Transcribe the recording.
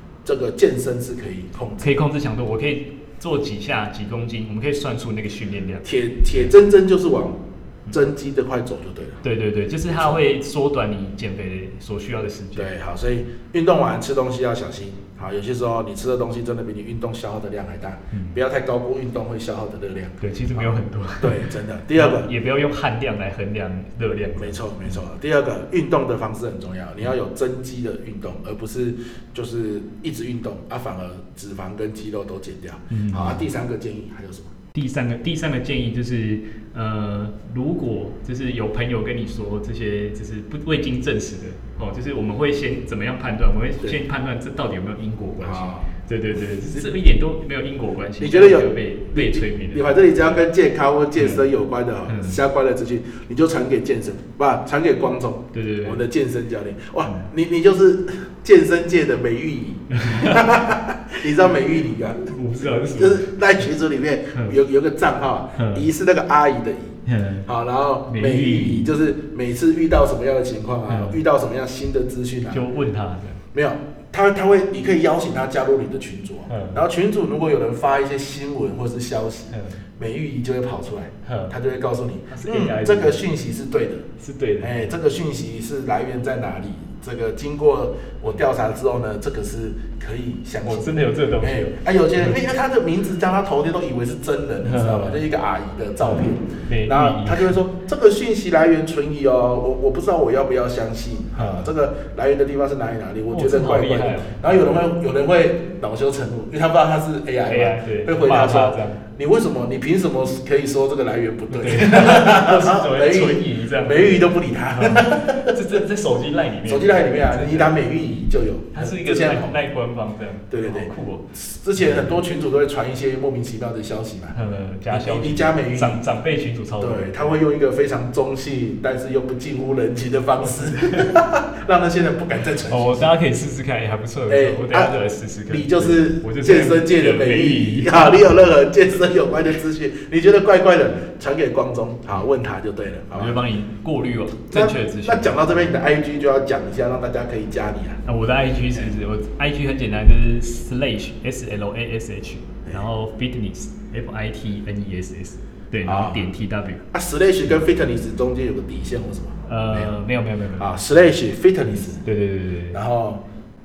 这个健身是可以控制。可以控制强度，我可以做几下几公斤，我们可以算出那个训练量。铁铁铮铮就是往增肌这块走就对了。对对对，就是它会缩短你减肥所需要的时间。对，好，所以运动完吃东西要小心。好，有些时候你吃的东西真的比你运动消耗的量还大，嗯不要太高估运动会消耗的热 量。对，其实没有很多。对，真的。第二个，也不要用汗量来衡量热量。没错，没错。第二个，运动的方式很重要，你要有增肌的运动，而不是就是一直运动啊，反而脂肪跟肌肉都减掉。嗯好啊。第三个建议还有什么？第三个第三个建议就是，呃，如果就是有朋友跟你说这些就是不未经证实的哦，就是我们会先怎么样判断？我们会对先判断这到底有没有因果关系啊？对对对，就是这一点都没有因果关系。你觉得有就会被被催眠你的？把这里只要跟健康或健身有关的哦、嗯相关的资讯，你就传给健身，不传给光总，对对对我们的健身教练。哇嗯，你你就是 健身界的美玉仪， 你知道美玉仪啊？我不知道是什就么。是在群组里面嗯有有个账号啊，嗯仪是那个阿姨的仪。嗯好，然后美美玉玉仪就是每次遇到什么样的情况啊，嗯遇到什么样新的资讯啊，就问他的，没有，他他会，你可以邀请他加入你的群组哦、嗯然后群组如果有人发一些新闻或是消息，嗯美玉仪就会跑出来嗯，他就会告诉你他，是 AI 嗯，的这个讯息是对的，是对的。哎，这个讯息是来源在哪里？这个经过我调查之后呢，这个是可以相我信真的有这个东西哎哦。，啊，有些人，因为因为他的名字叫他头天都以为是真 人，你知道吗？嗯就一个阿姨的照片，对然后他就会说这个讯息来源存疑哦，我我不知道我要不要相信，啊，这个来源的地方是哪里哪里，我嗯哦觉得这怪好厉怪的害哦。然后有人会有人会恼羞成怒，因为他不知道他是 AI 嘛 AI，对，会回答骂他说这样：“你为什么？你凭什么可以说这个来源不对？” 怎么美存疑这样美语都不理他， 这这在手机赖里面，手机赖里面啊，你打美，美语仪就有。它是一个这样赖赖官方这样，对对对好酷哦，之前很多群主都会传一些莫名其妙的消息嘛，呃， 加你消息你加美云长长辈群主操作，对，他会用一个非常中性，但是又不近乎人情的方 式，让那些人不敢再传讯息。哦，大家可以试试看，也还不错，不错哎我等一下就来试试看。你就是我健身界的美玉仪 啊！你有任何健身有关的资讯，你觉得怪怪的，传给光中，好，问他就对了，好我就吧？帮你过滤哦，正确的资讯那。那讲到这边，你的 IG 就要讲一下，让大家可以加你啊。那我的 IG 是我 IG 很简单，就是 slash s l a s h，然哎后 fitness f i t n e s s，对，然好后点 t w，啊，slash 跟 fitness 中间有个底线或什么？没有呃，没有没有没有没有，啊，slash fitness，对对对对对，然后